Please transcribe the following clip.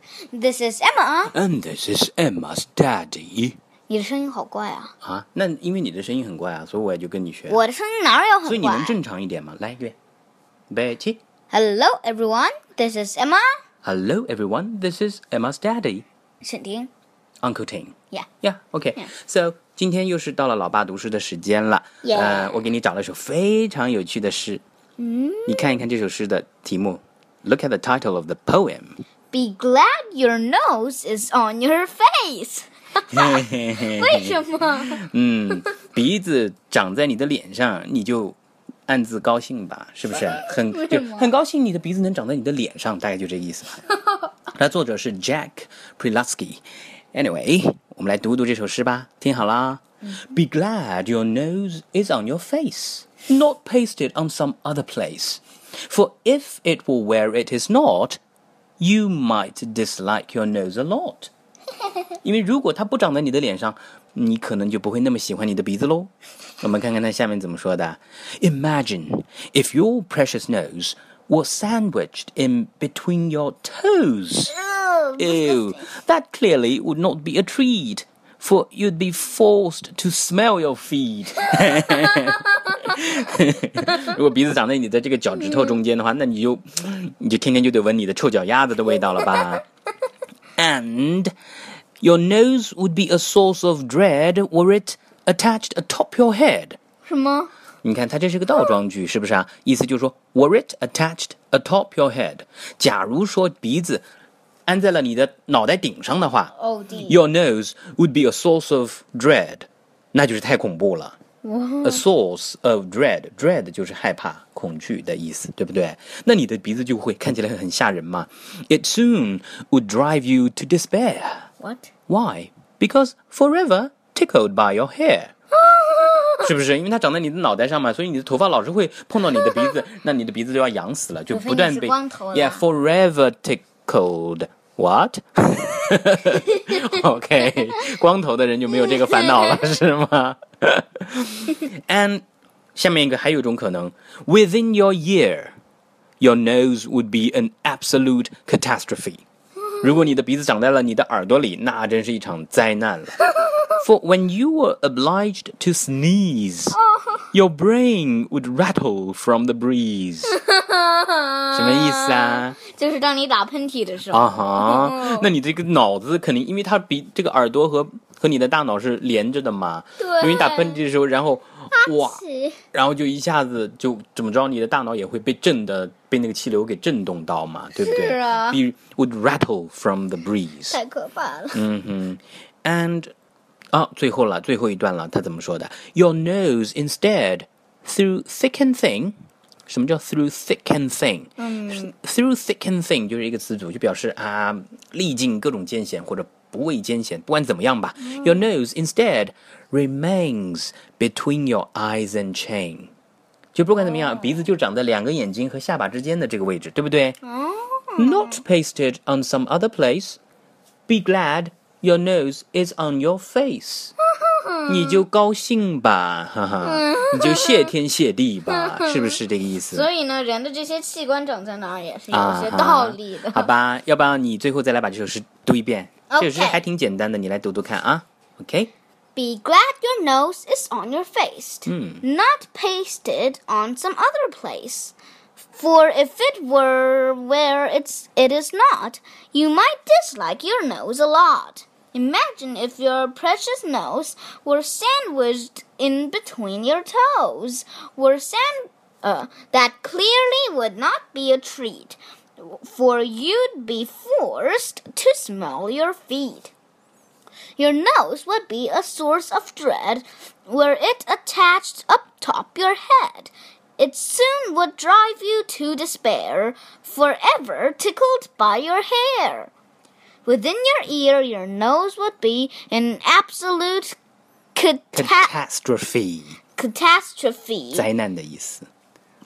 This is Emma. And this is Emma's daddy. 你的声音好怪啊！啊，那因为你的声音很怪啊，所以我也就跟你学。我的声音哪有所以很你能怪正常一点吗？来，乐，备起。 ？Hello, everyone. This is Emma. Hello, everyone. This is Emma's daddy, 沈婷 Uncle Tim. Yeah. Yeah. OK. So 今天又是到了老爸读诗的时间了。 Yeah 呃，我给你找了一首非常有趣的诗。嗯。你看一看这首诗的题目。Look at the title of the poem. Be glad your nose is on your face. 为什么？嗯，鼻子长在你的脸上，你就暗自高兴吧，是不是？很就很高兴，你的鼻子能长在你的脸上，大概就这意思吧。那作者是 Jack Prelatsky。Anyway，我们来读读这首诗吧，听好啦。Be glad your nose is on your face, not pasted on some other place. For if it were where it is not, you might dislike your nose a lot. 因为如果它不长在你的脸上，你可能就不会那么喜欢你的鼻子喽。我们看看它下面怎么说的：Imagine if your precious nose was sandwiched in between your toes. Ew, that clearly would not be a treat, for you'd be forced to smell your feet. 如果鼻子长在你的这个脚趾头中间的话，那你就你就天天就得闻你的臭脚丫子的味道了吧？And your nose would be a source of dread were it attached atop your head。什么？你看，它这是个倒装句，是不是啊？意思就是说，were it attached atop your head，假如说鼻子安在了你的脑袋顶上的话哦对，your nose would be a source of dread，那就是太恐怖了。A source of dread，dread 就是害怕、恐惧的意思，对不对？那你的鼻子就会看起来很吓人嘛。It soon would drive you to despair. What? Why? Because forever tickled by your hair. 是不是？因为它长在你的脑袋上嘛，所以你的头发老是会碰到你的鼻子，那你的鼻子就要痒死了，就 除非不断你是被光头了 yeah forever tickled what 。OK，光头的人就没有这个烦 恼了，是吗？And 下面一个还有一种可能，within your ear, your nose would be an absolute catastrophe。如果你的鼻子长在了你的耳朵里，那真是一场灾难了。For when you were obliged to sneeze, your brain would rattle from the breeze. 什么意思啊？就是当你打喷嚏的时候。啊哈，那你这个脑子肯定，因为它鼻这个耳朵和和你的大脑是连着的嘛。对因为你打喷嚏的时候，然后哇，是然后就一下子就怎么着，你的大脑也会被震的，被那个气流给震动到嘛，对不对？是啊 Be- would rattle from the breeze. 太可怕了。嗯哼，and 啊，最后了，最后一段了，他怎么说的？Your nose instead through thick and thin。什么叫 through thick and thin？嗯，through thick and thin 就是一个词组，就表示啊，历尽各种艰险或者不畏艰险，不管怎么样吧。Your nose instead remains between your eyes and chin。就不管怎么哦样，鼻子就长在两个眼睛和下巴之间的这个位置，对不对？Not 哦 pasted on some other place, Be glad your nose is on your face，你就高兴吧，哈哈，你就谢天谢地吧， 是不是这个意思？嗯所以呢，人的这些器官长在哪儿也是有啊，些道理的。好吧，要不然你最后再来把这首诗读一遍。这 OK 首诗还挺简单的，你来读读看啊。OK， Be glad your nose is on your face, not pasted on some other place. For if it were where it's it is not, you might dislike your nose a lot. Imagine if your precious nose were sandwiched in between your toes, were sand uh, that clearly would not be a treat, for you'd be forced to smell your feet. Your nose would be a source of dread were it attached up top your head. It soon would drive you to despair, forever tickled by your hair. Within your ear, your nose would be an absolute cata- catastrophe，嗯 catastrophe. 灾难的意思。